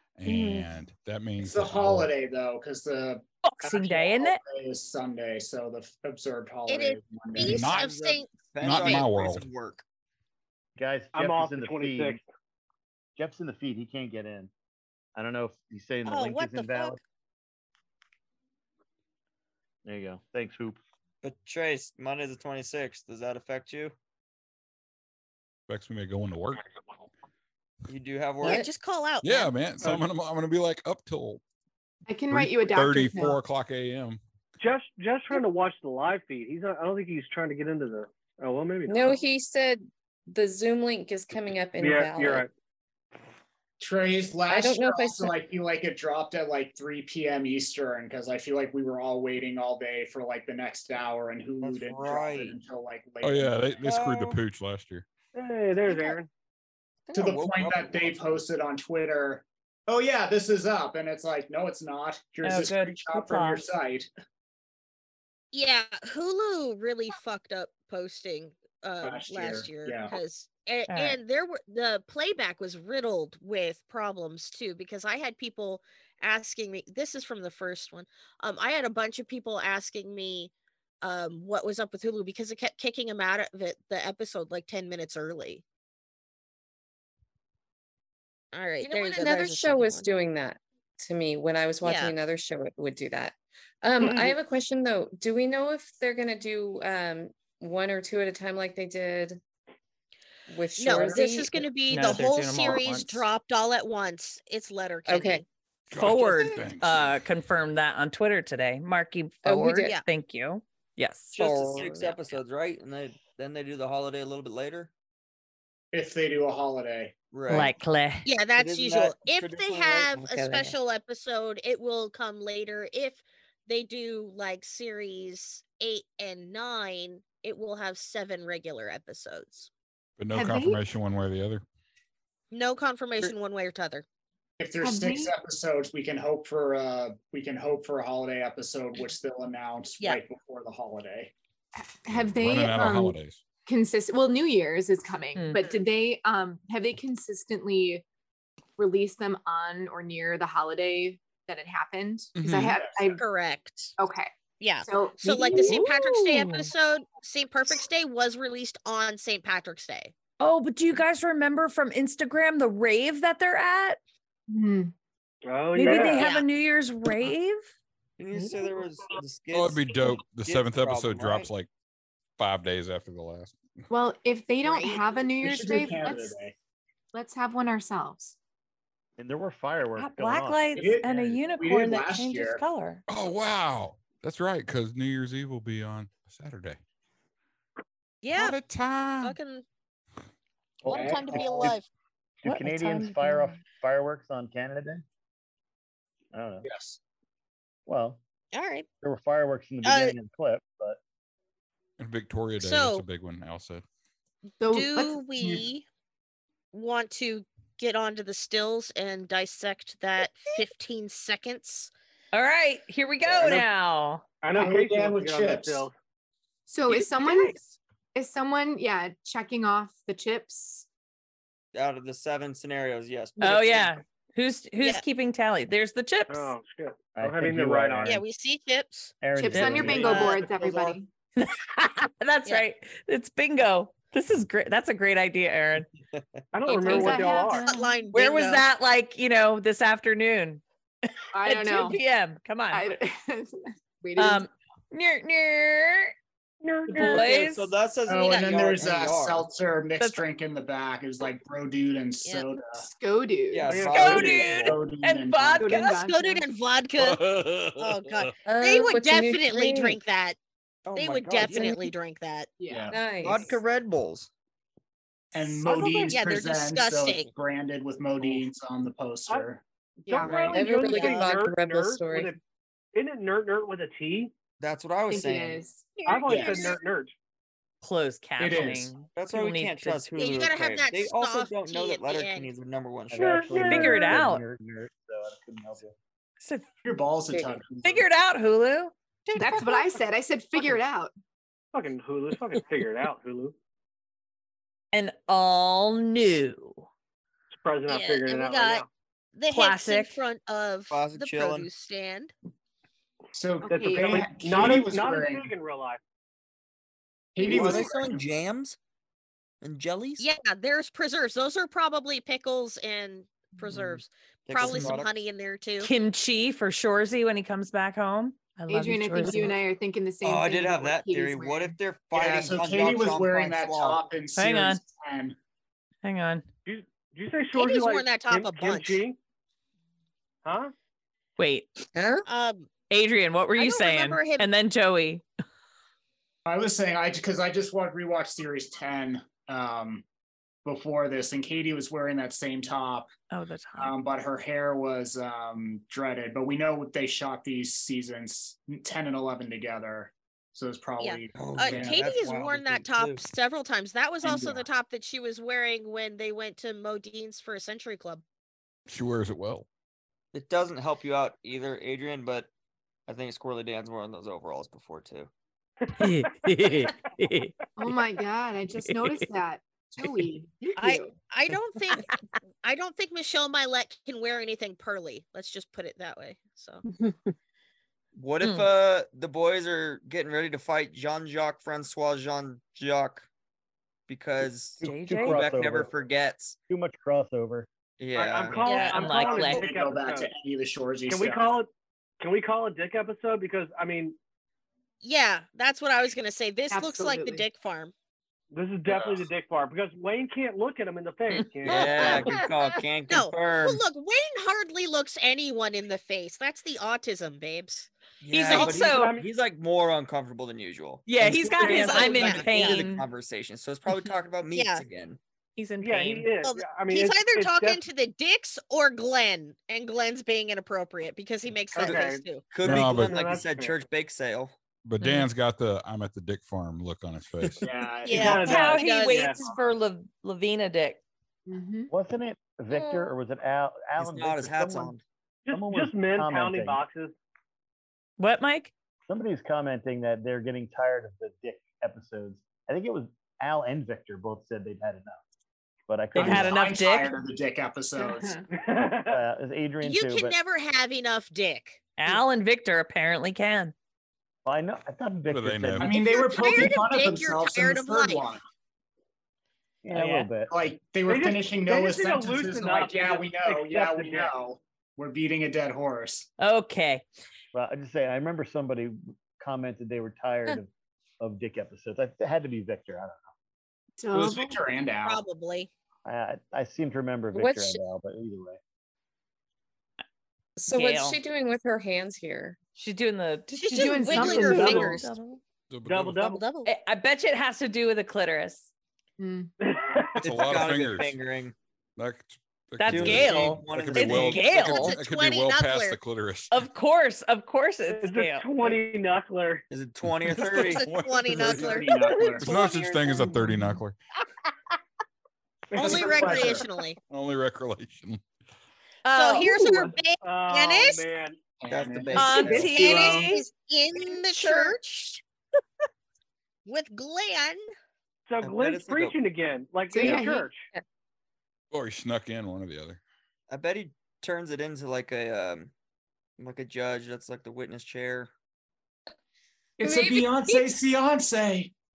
Mhm. and that means It's the that all- holiday though, because the Boxing actual Day, isn't it? holiday is Sunday, so the f- observed holiday. is Monday. Feast Not- of Saint Depends Not on my your place world. of Work. Guys, Jeff I'm off is the in the, twenty feed. sixth. Jeff's in the feed. He can't get in. I don't know if he's saying the Oh, link what is the fuck? invalid. There you go. Thanks, Hoop. But Trace, Monday the twenty sixth. Does that affect you? expects me to go into work. You do have work. Yeah, just call out. Yeah, man. man. So I'm gonna I'm gonna be like up till I can write you a doctor's 30, note. 4 o'clock a.m. Just just trying to watch the live feed. He's not. I don't think he's trying to get into the. Oh well, maybe. No, not. he said the Zoom link is coming up in Yeah, you're right. Trey's last don't know year if I also, saw- I feel like it dropped at like 3 p.m. Eastern because I feel like we were all waiting all day for like the next hour and Hulu That's didn't drop right. it until like late. Oh yeah, they, they screwed the Oh. pooch last year. Hey, there's Aaron. to I the woke point up that and they watched it. posted on Twitter, "Oh yeah, this is up," and it's like, "No, it's not. Here's Oh, a good. screenshot Good from your thought. site." Yeah, Hulu really fucked up posting uh Last last year, year yeah. because and, All right. there were the playback was riddled with problems too because I had people asking me this is from the first one. Um I had a bunch of people asking me um what was up with Hulu because it kept kicking them out of it, the episode like 10 minutes early. All right, You know there's what? a- Another there's a show second was one. doing that. to me when I was watching Yeah. another show. It would do that. Um, I have a question though. Do we know if they're gonna do um one or two at a time like they did with Shorty? No, this is going to be No, the they're whole doing 'em all at series once. dropped all at once. It's letter Kenny. Okay. Forward uh confirmed that on Twitter today. Marky Oh, he Forward. did. Yeah. Thank you. Yes. Just the Forward. six episodes, right? And they then they do the holiday a little bit later. If they do a holiday, right? Likely. Yeah, that's isn't usual. that If they traditionally right? have Okay, a there you go. special episode, it will come later. If they do like series eight and nine, it will have seven regular episodes. but no Have they- confirmation one way or the other. No confirmation one way or t'other. if Oh, there's Have six uh, we- episodes, we can hope for uh we can hope for a holiday episode, which they'll announce Yeah. right before the holiday. Have they um, consistent? Well, New Year's is coming, but did they um have they consistently released them on or near the holiday that it happened? Because I Mm-hmm. Mhm. have I correct. Okay. Yeah. So- So, like the St. Patrick's Day Ooh. episode, St. Perfect's Day was released on St. Patrick's Day. Oh, but do you guys remember from Instagram the rave that they're at? Oh, Maybe they yeah. have a New Year's rave. You say there was the Oh, it'd be Skids- dope. The Skids seventh problem, episode right? drops like five days after the last. well, if they don't have a New Year's should do Day, Canada let's Day. let's have one ourselves. And there were fireworks. Got going black on. lights We did- and a we did unicorn that last changes year. color. Oh wow, that's right. Because New Year's Eve will be on Saturday. Yeah. What a time. Fucking, what a time to be Did- alive. Oh, Do What a Canadians time to fire off fireworks on Canada Day? I don't know. Yes. Well, All right. there were fireworks in the Uh, beginning of the clip, but And Victoria Day. that's So- a big one. Al said. Do we want to get onto the stills and dissect that 15 seconds? All right, here we go now. I know I'm Casey down wants with to get on that chips. bill. So is someone is someone yeah checking off the chips? out of the seven scenarios, yes. Oh yeah. Who's who's keeping tally? There's the chips. Oh shit. I I'm having think the you right are, on. Aaron. Yeah, We see chips. Chips on your bingo boards, everybody. That's right. It's bingo. This is great. That's a great idea, Aaron. I don't remember what they all are. Hotline Where was bingo. that like, you know, this afternoon? I At don't know. 2 p.m. Come on. Waited um near near Okay, boys. so that says Oh, oh, and and then NER, there's a NER. seltzer mixed drink in the back. It was like bro dude and soda. Sco dude. Yeah, Sco dude and Vodka, Skoden and vodka. Oh god, Uh, they Oh, would what's a new definitely drink? drink that. Oh they my would God, yeah. definitely drink that. Yeah. Nice. Vodka Red Bulls. And Some of them- Modine's yeah, they're presents, so disgusting. it's branded with Modine's on the poster. Don't Riley Never Jones really say good vodka nerd, Red Bull nerd with story. a- Isn't it nerd nerd with a T? That's what I was Think it saying. is. I've always Yes. said nerd nerd. Closed captioning. It is. That's why People we need can't to- trust Hulu. or Crave. they also don't know that Letterkenny is the number one I've show. actually Figure it never out. uh, So Your balls in Fig- touch. Figure it out, Hulu. That's what I said. I said figure it out. Fucking Hulu. Fucking figure it out, Hulu. And all new. Surprised they're not Yeah, figuring it and we out right got now. the hicks in Classic. front of Classic the chillin'. produce stand. So That's Katie- okay. Katie Not a was not wearing- a pig in real life. Katie Were was they selling wearing- jams and jellies? Yeah, there's preserves. Those are probably pickles and Mm-hmm. preserves. Pickles Probably and some products. honey in there too. Kimchi for Shorzy when he comes back home. I love Adrian, I think you and I are thinking the same. Oh, I thing did about have what that Katie's theory. What if they're fighting? Yeah, so on Katie Dog was Chomp wearing on that Slaw? top in Hang on. series ten. Hang on. Did you say Katie's Shorzy like worn that top Kim- a bunch. Kimchi? Huh? Wait. Um, Adrian, what were I you don't saying? remember him- And then Joey. I was saying I because I just want rewatch series ten um before this, and Katie was wearing that same top. Oh, the top. Um, but her hair was um dreaded. But we know they shot these seasons ten and eleven together, so it's Yeah. probably. Oh, Oh, uh, Katie has worn that top several times. That was And also yeah. the top that she was wearing when they went to Modine's for a Century Club. She wears it well. It doesn't help you out either, Adrian, but I think Squirrely Dan's worn those overalls before too. Oh my god, I just noticed that. Joey, thank I you. I don't think I don't think Michelle Milet can wear anything pearly. Let's just put it that way. So Mm-hmm. What if uh the boys are getting ready to fight Jean Jacques Francois Jean Jacques because Too- too Quebec crossover. never forgets? Too much crossover. Yeah. I'm calling. Yeah, I'm unlikely. calling it a Can't dick go back episode. to any of the shores you Can we said. call it? Can we call it dick episode? Because I mean, Yeah, that's what I was gonna say. This looks like the Absolutely. dick farm. this is definitely the dick part because Wayne can't look at him in the face. Can he? Yeah, good call. Can't No, confirm. Well, look, Wayne hardly looks anyone in the face. That's the autism, babes. Yeah, but like- he's like more uncomfortable than usual. Yeah, And he's so got he his hasn't I'm in gotten into the pain. conversation, so it's probably talking about meats Yeah. again. He's in Yeah, he is. Well, Yeah, I mean, he's it's- either it's talking def- to the dicks or Glenn, and Glenn's being inappropriate because he makes that face too. Could No, be but- Glenn, like you said, church bake sale. But Mm. Dan's got the I'm at the dick farm look on his face. Yeah, Yeah, that's how he does. waits for La- Lavina Dick. Mm-hmm. Wasn't it Oh. Victor or was it Al? Alan not, Victor, his hat's someone, on. Just, someone just was men commenting. pounding boxes. What, Mike? Somebody's commenting that they're getting tired of the dick episodes. I think it was Al and Victor both said they've had enough. But I couldn't. had enough I'm dick? tired of the dick episodes. uh, is Adrian You too? can but never have enough dick. Al and Victor apparently can. I know. I thought Victor they said. know? that. I mean, they were poking tired of fun of dick, you're themselves in tired the of third life. one. Yeah, a yeah. little bit. Like they were They just- finishing they Noah's just need to sentences loosen and up like, yeah, and we just know, yeah, accept we the dick." know. We're beating a dead horse. Okay. Well, I just say I remember somebody commented they were tired of, of dick episodes. I, it had to be Victor. I don't know. It was Victor and Al. Probably. I, I seem to remember Victor What's she- and Al, but either way. So Gail. what's she doing with her hands here? She's doing the. She's just doing wiggling something her double. fingers. Double, double. double. I- I bet you it has to do with a clitoris. That's a lot of gotta be fingers. fingering. That, c- that That's could be- Gail. that could It's be well- that could Gail. be- It's a That could be 20 well past knuckler. the clitoris. Of course, of course, it's, It's a Gail. twenty knuckler. Is it twenty or thirty? It's a 20 knuckler. There's no such thing as a thirty knuckler. Only recreationally. Only recreation. Oh. so here's our big Dennis. Oh, Uh, man. That's Um, the basic. Auntie. Dennis is in the church with Glenn. So bet Glenn's it's like a- preaching again, like So in yeah, the he- church. Or he snuck in one or the other. I bet he turns it into like a um, like a judge. That's like the witness chair. It's a Beyonce seance.